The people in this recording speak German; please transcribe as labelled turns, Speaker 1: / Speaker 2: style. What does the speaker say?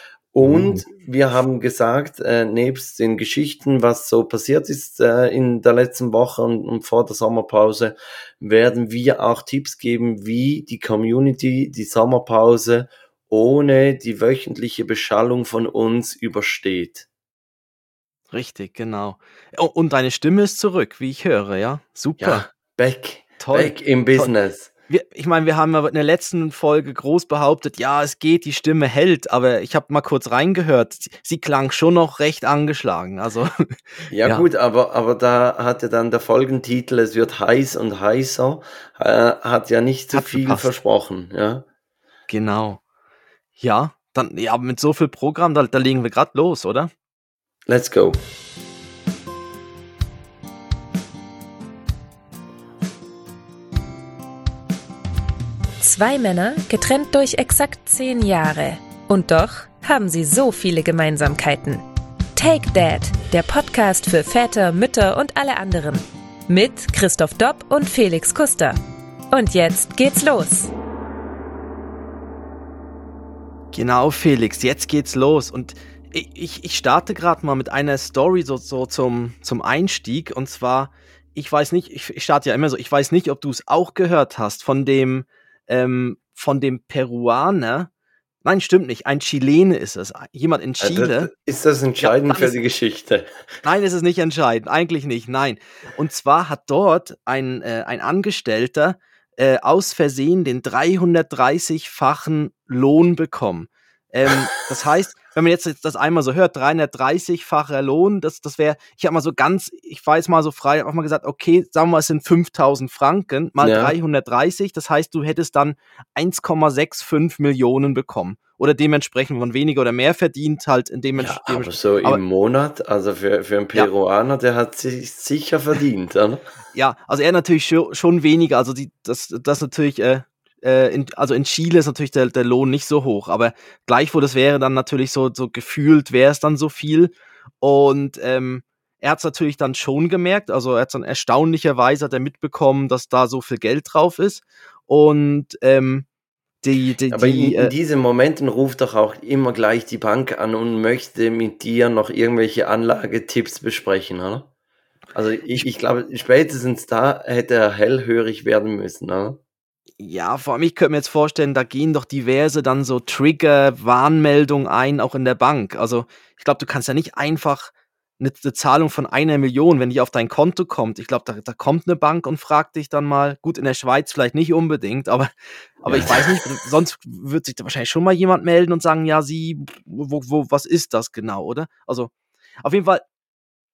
Speaker 1: Und mhm. wir haben gesagt, äh, nebst den Geschichten, was so passiert ist äh, in der letzten Woche und, und, vor der Sommerpause, werden wir auch Tipps geben, wie die Community die Sommerpause ohne die wöchentliche Beschallung von uns übersteht.
Speaker 2: Richtig, genau. Und deine Stimme ist zurück, wie ich höre, ja? Super. Ja,
Speaker 1: back. Toll. Back im Business.
Speaker 2: Toll wir, ich meine, wir haben ja in der letzten Folge groß behauptet, ja, es geht, die Stimme hält, aber ich habe mal kurz reingehört, sie, sie, klang schon noch recht angeschlagen. Also
Speaker 1: ja, ja, gut, aber aber da hatte dann der Folgentitel, es wird heiß und heißer, äh, hat ja nicht so hat viel gepasst. versprochen, ja.
Speaker 2: Genau. Ja, dann ja, mit so viel Programm, da, da legen wir gerade los, oder?
Speaker 1: Let's go.
Speaker 3: Zwei Männer, getrennt durch exakt zehn Jahre. Und doch haben sie so viele Gemeinsamkeiten. Take Dad, der Podcast für Väter, Mütter und alle anderen. Mit Christoph Dopp und Felix Kuster. Und jetzt geht's los.
Speaker 2: Genau, Felix, jetzt geht's los. Und ich, ich starte gerade mal mit einer Story so, so zum, zum Einstieg. Und zwar, ich weiß nicht, ich, ich starte ja immer so, ich weiß nicht, ob du es auch gehört hast von dem ähm, von dem Peruaner, Nein, stimmt nicht. Ein Chilene ist es. Jemand in äh, Chile.
Speaker 1: Ist das entscheidend ja, für die Geschichte?
Speaker 2: Nein, ist es nicht entscheidend. Eigentlich nicht. Nein. Und zwar hat dort ein, äh, ein Angestellter äh, aus Versehen den 330-fachen Lohn bekommen. Ähm, das heißt, wenn man jetzt das einmal so hört, 330-facher Lohn, das, das wäre, ich habe mal so ganz, ich weiß mal so frei, auch mal gesagt, okay, sagen wir mal, es sind 5000 Franken mal ja. 330, das heißt, du hättest dann 1,65 Millionen bekommen. Oder dementsprechend, wenn man weniger oder mehr verdient, halt in dem
Speaker 1: ja, aber so aber, im Monat, also für, für einen Peruaner, ja. der hat sich sicher verdient, oder?
Speaker 2: Ja, also er natürlich schon, schon weniger, also die, das, das natürlich, äh, äh, in, also in Chile ist natürlich der, der Lohn nicht so hoch, aber gleichwohl, das wäre dann natürlich so, so gefühlt, wäre es dann so viel. Und ähm, er hat es natürlich dann schon gemerkt, also er hat dann erstaunlicherweise hat er mitbekommen, dass da so viel Geld drauf ist. Und ähm, die, die,
Speaker 1: Aber
Speaker 2: die,
Speaker 1: in, in, äh, diesen Momenten ruft doch auch immer gleich die Bank an und möchte mit dir noch irgendwelche Anlagetipps besprechen, oder? Also ich, ich glaube, spätestens da hätte er hellhörig werden müssen, oder?
Speaker 2: Ja, vor allem, ich könnte mir jetzt vorstellen, da gehen doch diverse dann so Trigger, Warnmeldungen ein, auch in der Bank. Also, ich glaube, du kannst ja nicht einfach eine, eine, Zahlung von einer Million, wenn die auf dein Konto kommt. Ich glaube, da, da kommt eine Bank und fragt dich dann mal, gut, in der Schweiz vielleicht nicht unbedingt, aber, aber ich weiß nicht, sonst wird sich da wahrscheinlich schon mal jemand melden und sagen, ja, sie, wo, wo, was ist das genau, oder? Also, auf jeden Fall,